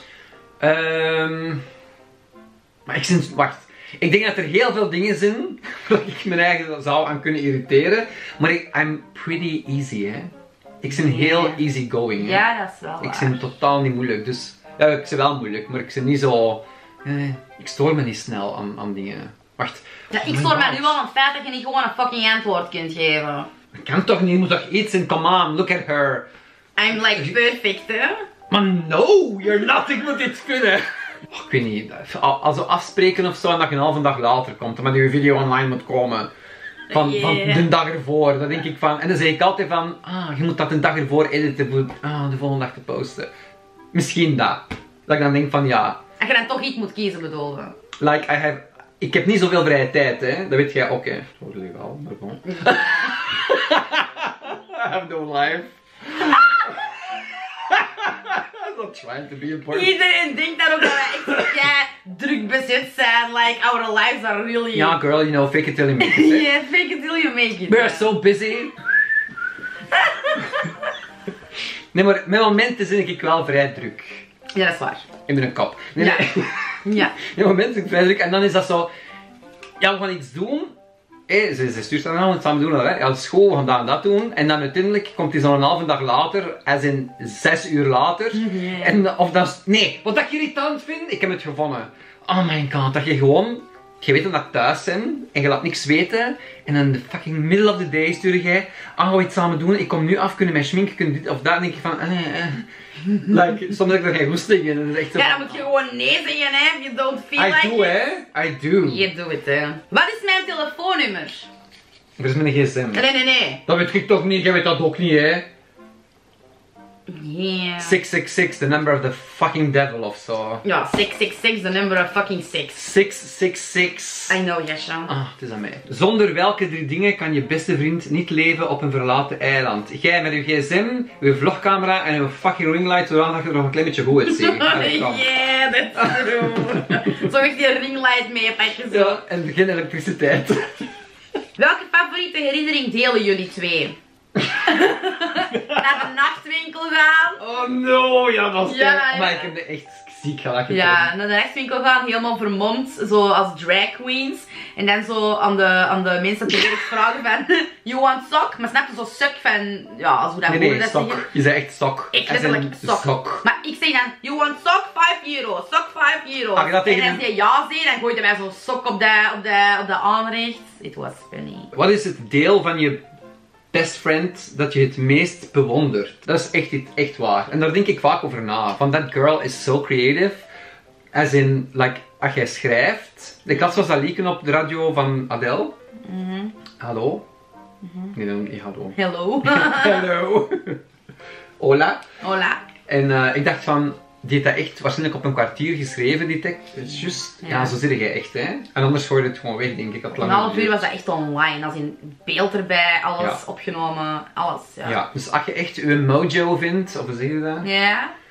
Ehm maar ik zin, wacht. Ik denk dat er heel veel dingen zijn waar ik mijn eigen zou aan kunnen irriteren. Maar ik, I'm pretty easy, hè. Ik ben heel easy going, hè. Ja, dat is wel Ik waar. ben totaal niet moeilijk, dus... Ja, ik ben wel moeilijk, maar ik ben niet zo... eh, ik stoor me niet snel aan, aan dingen. Wacht. Ja, ik Oh stoor me nu al aan het feit dat je niet gewoon een fucking antwoord kunt geven. Dat kan toch niet? Je moet toch iets in? Come on, look at her. I'm like perfect, hè? Maar no, you're not. Ik moet dit kunnen. Oh, ik weet niet. Als we afspreken of zo en dat je een halve dag later komt, maar die video online moet komen. Van, van de dag ervoor. Dan denk ik van... En dan zeg ik altijd van... Ah, je moet dat de dag ervoor editen voor ah, de volgende dag te posten. Misschien dat. Dat ik dan denk van ja... Als je dan toch iets moet kiezen, bedoel je. Like, I have... Ik heb niet zoveel vrije tijd, hè. Dat weet jij ook, hè. Totally wel, maar bon. I have no life. Trying to be important. Iedereen denkt dan ook dat wij echt ja, druk bezet zijn. Like, our lives are really... Ja, girl, you know, fake it till you make it. Yeah, fake it till you make it. We are so busy. nee, maar met momenten zit ik wel vrij druk. Ja, dat is waar. In mijn kop. Nee, Ja. nee. Ja. Ja, momenten zit ik vrij druk. En dan is dat zo... Ja, we gaan iets doen. Hé, ze, ze stuurt dan het samen doen. Hè. Ja, school, gaan dat en dat doen. En dan uiteindelijk komt hij zo'n halve dag later, als in zes uur later. Ja. En of dat. Nee, wat ik irritant vind, ik heb het gevonden. Oh my god, dat je gewoon... Je weet dat ik thuis ben en je laat niks weten. En in de fucking middle of the day stuur jij... Ah, gaan we iets samen doen? Ik kom nu af, kunnen mijn schminken, kunnen dit of dat. En denk je van... Eh, eh. Like, soms heb ik er geen goesting in. En dat is echt zo Ja, dan moet je gewoon nee zeggen, hè. You don't feel I like do, it. hè. I do. Je doet het, hè. Wat is mijn telefoonnummer? Er is mijn gsm. Nee, nee, nee. Dat weet ik toch niet, jij weet dat ook niet, hè? Nee. 666, the number of the fucking devil of zo. Ja, 666, the number of fucking six. 666. I know, Jascha. Ah, het is aan mij. Zonder welke drie dingen kan je beste vriend niet leven op een verlaten eiland? Jij met uw gsm, uw vlogcamera en uw fucking ringlight, zodat je er nog een klein beetje goed uitziet. Yeah, that's true. Zo echt die ringlight mee zo. Ja, en geen elektriciteit. Welke favoriete herinnering delen jullie twee? Naar de nachtwinkel gaan. Oh no, ja, dat is Ja. Maar ik heb me echt ziek gelachen. Ja, naar de nachtwinkel gaan, helemaal vermomd, zo als drag queens. En dan zo aan de, aan de mensen op de werk vragen van, you want sok? Maar snap je, zo suk van, ja, als we dat Nee, nee, dat zeggen. Je zei echt stok. Ik letterlijk sok. sok. Maar ik zeg dan, you want sok? 5 euro. Sok 5 euro. En als een- je ja zei, dan gooide mij zo'n sok op de, op de, op de aanrecht. It was funny. Wat is het deel van je best friend dat je het meest bewondert? Dat is echt, echt waar. En daar denk ik vaak over na. Van that girl is so creative. As in, like, als jij schrijft. Ik had zoals dat leaken op de radio van Adele. Hallo? Nee, dan niet hallo. Hello. Hallo. Hola. Hola. En eh, ik dacht van, die heeft dat echt waarschijnlijk op een kwartier geschreven, die tekst. Juist, ja. Ja. zo zit jij echt, hè. En anders gooi je het gewoon weg, denk ik. Op Een lange half uur was dat echt online. Als in beeld erbij, alles Ja. opgenomen, alles. Ja. Ja, dus als je echt je mojo vindt, of hoe zeg je dat? Ja.